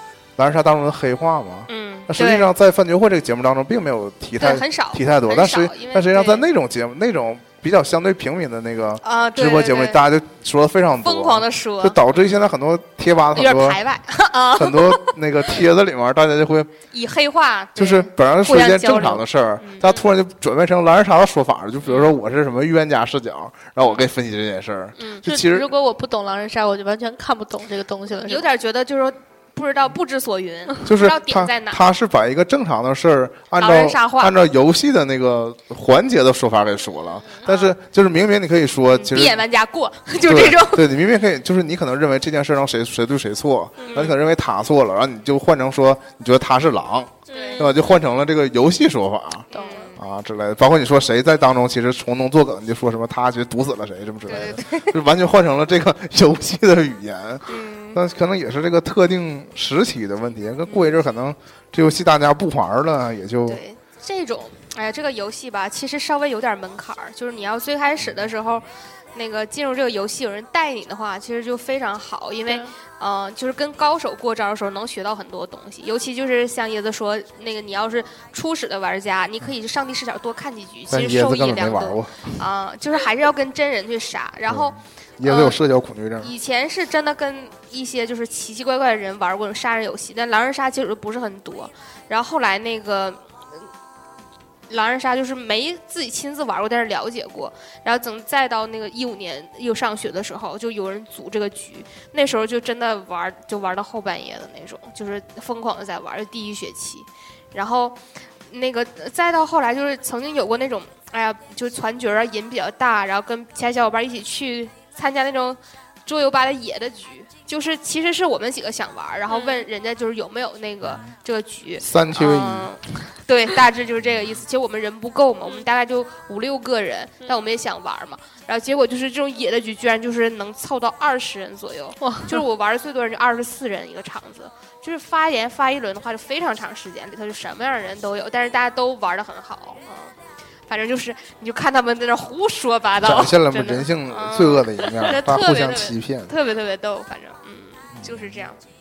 狼人杀当中的黑话嘛，嗯，那实际上在饭局会这个节目当中并没有提对太对很少提太多，很但实少因为但实际上对在那种节目那种比较相对平民的那个啊，对直播节目里，对对大家就说的非常多，疯狂的说就，导致于现在很多贴吧有很点多排外，很多那个帖子里面，大家就会以黑化就是对本来是说一互相件交流正常的事儿嗯，大家突然就转变成狼人杀的说法了。就比如说我是什么预言家视角，然后我给你分析这件事儿，嗯就其实如果我不懂狼人杀，我就完全看不懂这个东西了。有点觉得就是说不知道不知所 云，就不是知道点他在哪儿他是把一个正常的事儿按狼人杀照化按照游戏的那个环节的说法给说了，嗯但啊是就是明明你可以说其闭实眼。玩家过， 就是这种。对，对你明明可以，就是你可能认为这件事儿让谁谁对谁错，嗯然后你可能认为他错了，然后你就换成说你觉得他是狼，对嗯吧？就换成了这个游戏说法懂了。啊之类的。包括你说谁在当中其实从中作梗，你就说什么他其实毒死了谁什么之类的， 就完全换成了这个游戏的语言。嗯但可能也是这个特定时期的问题，跟过一阵儿可能这游戏大家不玩儿了，也就对，这种，哎呀，这个游戏吧，其实稍微有点门槛儿，就是你要最开始的时候，那个进入这个游戏有人带你的话，其实就非常好，因为对，呃，就是跟高手过招的时候能学到很多东西，尤其就是像椰子说，那个你要是初始的玩家，你可以上帝视角多看几局，但其实椰受子益根本没良玩多过，啊、就是还是要跟真人去杀，然后。椰子嗯有社交恐惧症。以前是真的跟一些就是奇奇怪怪的人玩过杀人游戏，但狼人杀接触的不是很多。然后后来那个呃狼人杀就是没自己亲自玩过，但是了解过。然后等再到那个一五年又上学的时候，就有人组这个局，那时候就真的玩，就玩到后半夜的那种，就是疯狂的在玩，就第一学期。然后那个再到后来，就是曾经有过那种，哎呀，就团局啊，瘾比较大，然后跟其他小伙伴一起去参加那种桌游吧的野的局，就是其实是我们几个想玩，然后问人家就是有没有那个这个局。三缺一，嗯，对，大致就是这个意思。其实我们人不够嘛，我们大概就五六个人，但我们也想玩嘛。然后结果就是这种野的局，居然就是能凑到二十人左右。哇，就是我玩的最多人就二十四人一个场子，就是发言发一轮的话就非常长时间，里头就什么样的人都有，但是大家都玩的很好，嗯，反正就是你就看他们在那胡说八道 展，现了我们真的人性嗯罪恶的一面这，大家特互相别特别欺骗。特别特别逗，反正嗯就是这样。